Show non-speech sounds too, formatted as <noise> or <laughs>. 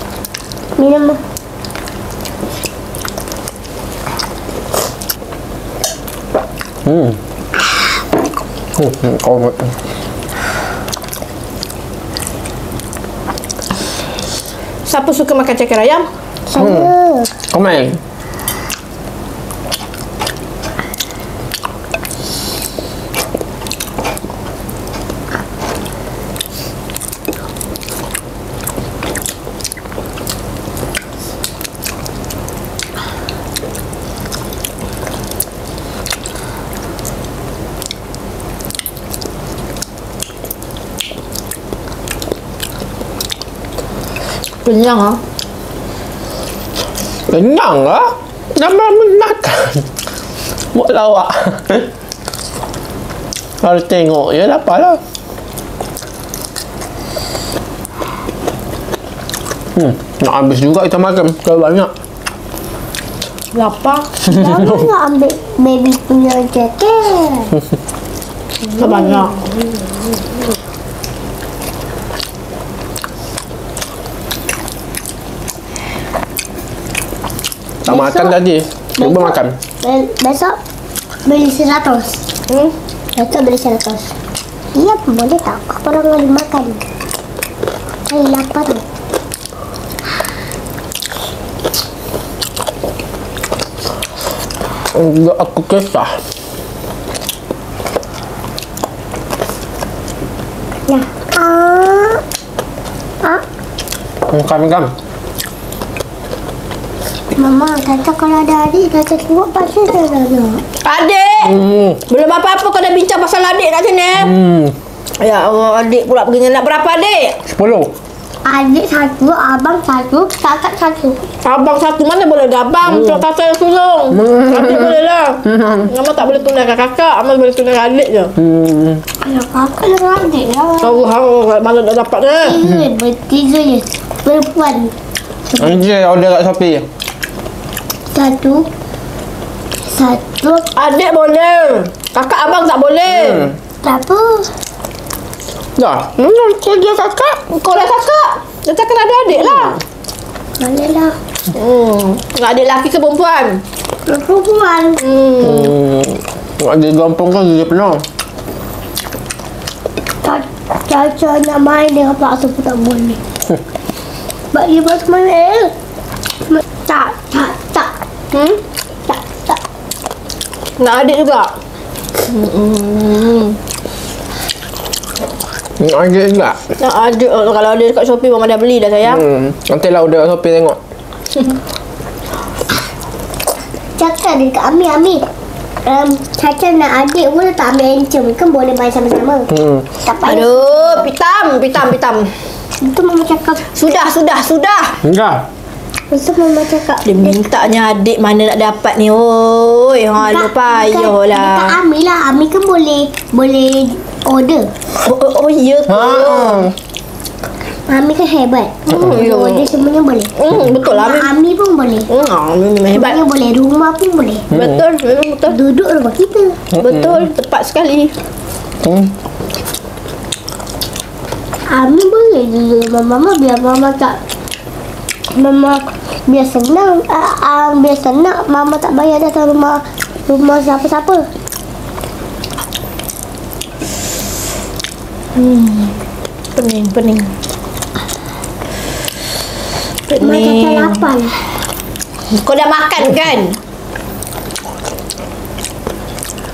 Minum Hmm. Hmm. hmm, Kau Siapa suka makan ceker ayam? Saya kau main. Kenyang ah. Kenyang lah. Nama makan. Buat lawak. Kalau tengok je lapar lah. Hmm, nak habis juga kita makan. Kalau banyak. Lapar. Lama nak ambil baby punya jaket. Tak banyak. Tak makan tadi. Cuba makan. Be- besok beli seratus. Hmm. Besok beli seratus. Iya, boleh tak? Apa orang lagi makan? Saya lapar tu. Enggak aku kisah. Ya. Ah. Ah. Makan makan. Mama, kata kalau ada adik, kata tengok pasal saya dah nak. Adik. Hmm. Belum apa-apa kau dah bincang pasal adik kat sini. Hmm. Ya Allah, adik pula pergi nak berapa adik? Sepuluh. Adik satu, abang satu, kakak satu. Abang satu mana boleh ada abang? Hmm. Kakak yang sulung. Adik boleh lah. Mama tak boleh tunaikan kakak. Mama boleh tunaikan adik je. Hmm. Ayo, kakak dengan adik lah. Tahu hang mana dah dapat ni? Tiga, bertiga je. Perempuan. Anjir order kat Shopee. Satu. Satu. Adik boleh. Kakak abang tak boleh. Hmm. Tak apa. Dah. Hmm, kerja kakak. Kau kakak. Dia takkan ada adik lah. Boleh lah. Hmm. Adik lelaki ke perempuan? Perempuan. Hmm. Hmm. Ada gampang kan dia penuh. Caca nak main dengan paksa pun tak boleh. <laughs> Sebab dia pas main Hmm? Tak, tak. Nak adik juga? Hmm. Hmm, ada juga. Nak adik. Oh, kalau ada dekat Shopee, Mama dah beli dah sayang. Hmm. Nanti lah order kat Shopee tengok. Cakap dekat Ami, Ami. Um, Caca nak adik pun tak ambil encem. Kan boleh main sama-sama. Hmm. Tak payah. Aduh, pitam, pitam, pitam. Itu mama cakap. Sudah, sudah, sudah. Enggak. Itu mama cakap. Dia mintanya adik mana nak dapat ni. Oi, ha, lu payah Dekat lah. Ami lah. Ami kan boleh boleh order. Oh, oh, oh ya ke? Ha. Ami kan hebat. Hmm, ya. order semuanya boleh. Hmm, betul lah. Mim. Ami pun boleh. Hmm, ah, memang hebat. Semuanya boleh. Rumah pun boleh. Betul, memang betul. Duduk rumah kita. Betul, tepat sekali. Hmm. Ami boleh duduk rumah mama biar mama tak Mama biar senang uh, uh, biar senang mama tak bayar datang rumah rumah siapa-siapa. Pening, pening. Mama Pening. cakap lapar. Kau dah makan kan?